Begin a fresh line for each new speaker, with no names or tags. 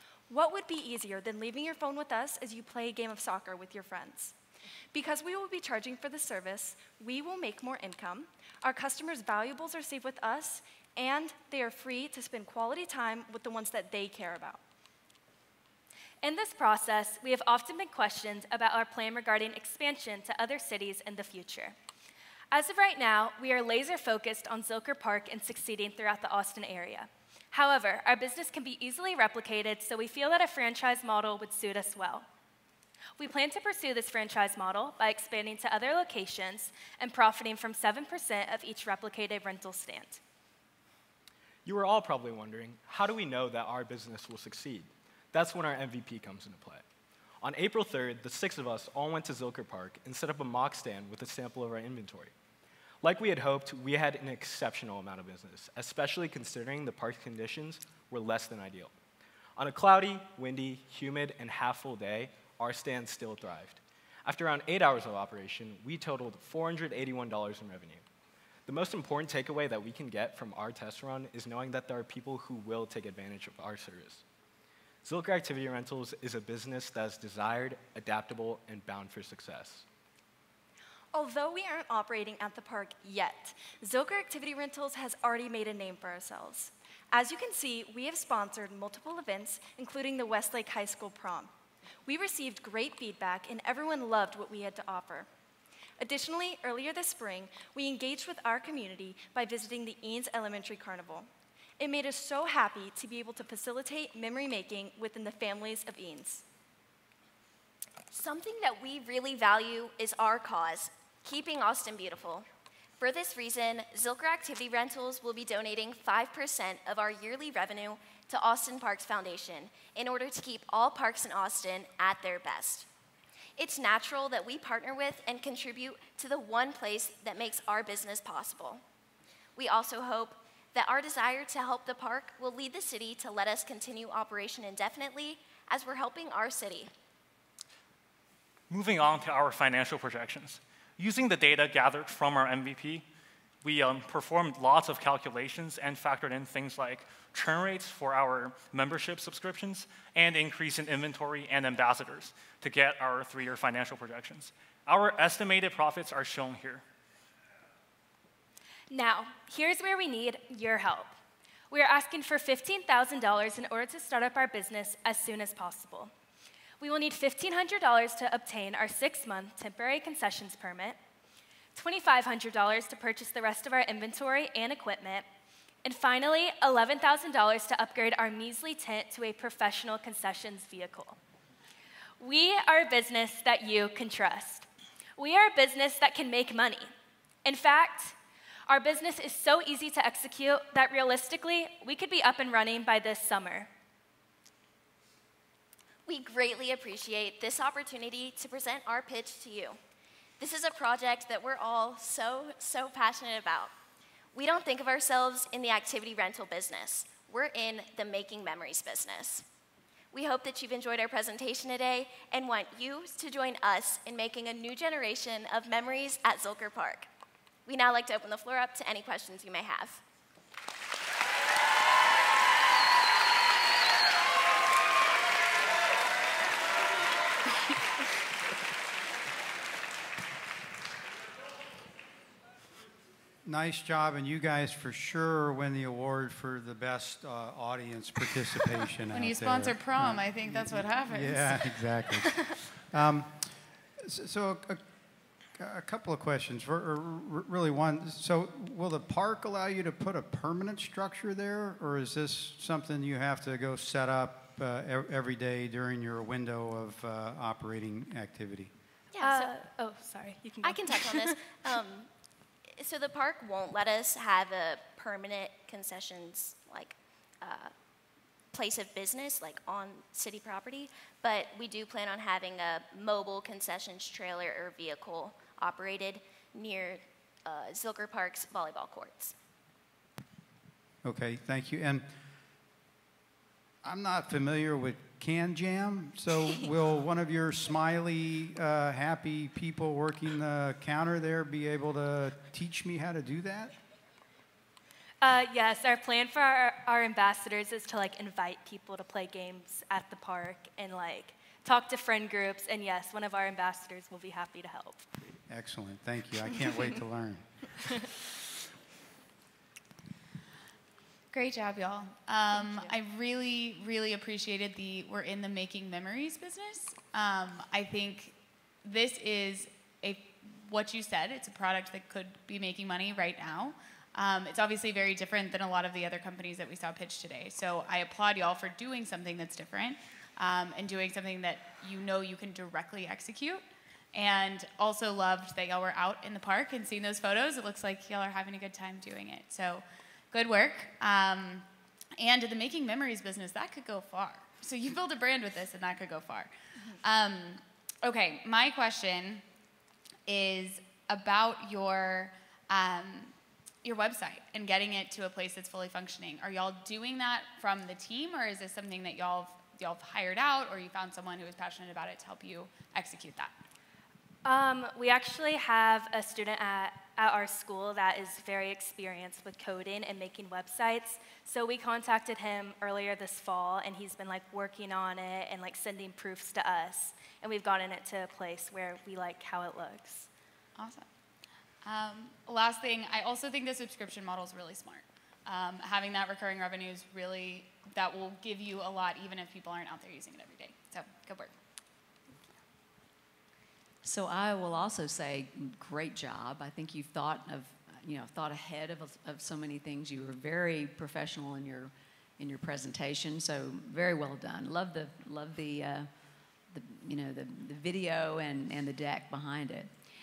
What would be easier than leaving your phone with us as you play a game of soccer with your friends? Because we will be charging for the service, we will make more income, our customers' valuables are safe with us, and they are free to spend quality time with the ones that they care about.
In this process, we have often been questioned about our plan regarding expansion to other cities in the future. As of right now, we are laser focused on Zilker Park and succeeding throughout the Austin area. However, our business can be easily replicated, so we feel that a franchise model would suit us well. We plan to pursue this franchise model by expanding to other locations and profiting from 7% of each replicated rental stand.
You are all probably wondering, how do we know that our business will succeed? That's when our MVP comes into play. On April 3rd, the six of us all went to Zilker Park and set up a mock stand with a sample of our inventory. Like we had hoped, we had an exceptional amount of business, especially considering the park conditions were less than ideal. On a cloudy, windy, humid, and half full day, our stand still thrived. After around eight hours of operation, we totaled $481 in revenue. The most important takeaway that we can get from our test run is knowing that there are people who will take advantage of our service. Zilker Activity Rentals is a business that is desired, adaptable, and bound for success.
Although we aren't operating at the park yet, Zilker Activity Rentals has already made a name for ourselves. As you can see, we have sponsored multiple events, including the Westlake High School prom. We received great feedback, and everyone loved what we had to offer. Additionally, earlier this spring, we engaged with our community by visiting the Eanes Elementary Carnival. It made us so happy to be able to facilitate memory making within the families of Eanes.
Something that we really value is our cause, keeping Austin beautiful. For this reason, Zilker Activity Rentals will be donating 5% of our yearly revenue to Austin Parks Foundation in order to keep all parks in Austin at their best. It's natural that we partner with and contribute to the one place that makes our business possible. We also hope that our desire to help the park will lead the city to let us continue operation indefinitely as we're helping our city.
Moving on to our financial projections. Using the data gathered from our MVP, we um, performed lots of calculations and factored in things like churn rates for our membership subscriptions and increase in inventory and ambassadors to get our three-year financial projections. Our estimated profits are shown here.
Now, here's where we need your help. We are asking for $15,000 in order to start up our business as soon as possible. We will need $1,500 to obtain our six month temporary concessions permit, $2,500 to purchase the rest of our inventory and equipment, and finally, $11,000 to upgrade our measly tent to a professional concessions vehicle. We are a business that you can trust. We are a business that can make money. In fact, our business is so easy to execute that realistically, we could be up and running by this summer.
We greatly appreciate this opportunity to present our pitch to you. This is a project that we're all so, so passionate about. We don't think of ourselves in the activity rental business. We're in the making memories business. We hope that you've enjoyed our presentation today and want you to join us in making a new generation of memories at Zilker Park. We now like to open the floor up to any questions you may have.
Nice job, and you guys for sure win the award for the best uh, audience participation
When
out
you sponsor
there.
prom, I think that's what happens.
Yeah, exactly. um, s- so, a, a couple of questions. For, or really, one. So, will the park allow you to put a permanent structure there, or is this something you have to go set up uh, every day during your window of uh, operating activity?
Yeah, so-
Uh, oh, sorry. You can go.
I can touch on this. Um, so the park won't let us have a permanent concessions like uh, place of business like on city property, but we do plan on having a mobile concessions trailer or vehicle operated near uh, Zilker Park's volleyball courts.
Okay, thank you. And I'm not familiar with Kan Jam, so will one of your smiley, uh, happy people working the counter there be able to teach me how to do that?
Uh, yes, our plan for our, our ambassadors is to like invite people to play games at the park and like talk to friend groups. And yes, one of our ambassadors will be happy to help.
Excellent, thank you. I can't wait to learn.
Great job, y'all. Um, I really, really appreciated the we're in the making memories business. Um, I think this is a what you said. It's a product that could be making money right now. Um, it's obviously very different than a lot of the other companies that we saw pitch today. So I applaud y'all for doing something that's different um, and doing something that you know you can directly execute. And also loved that y'all were out in the park and seeing those photos. It looks like y'all are having a good time doing it. So good work. Um, and the making memories business, that could go far. So you build a brand with this, and that could go far. Um, okay, my question is about your um, your website and getting it to a place that's fully functioning. Are y'all doing that from the team, or is this something that y'all y'all have hired out, or you found someone who is passionate about it to help you execute that?
Um, we actually have a student at, at our school that is very experienced with coding and making websites. So we contacted him earlier this fall, and he's been like working on it and like sending proofs to us. And we've gotten it to a place where we like how it looks.
Awesome. Um, last thing, I also think the subscription model is really smart. Um, having that recurring revenue is really, that will give you a lot even if people aren't out there using it every day. So, good work.
So I will also say, great job. I think you've thought of, you know, thought ahead of, of so many things. You were very professional in your, in your presentation. So very well done. Love the, love the, uh, the you know, the, the video and, and the deck behind it.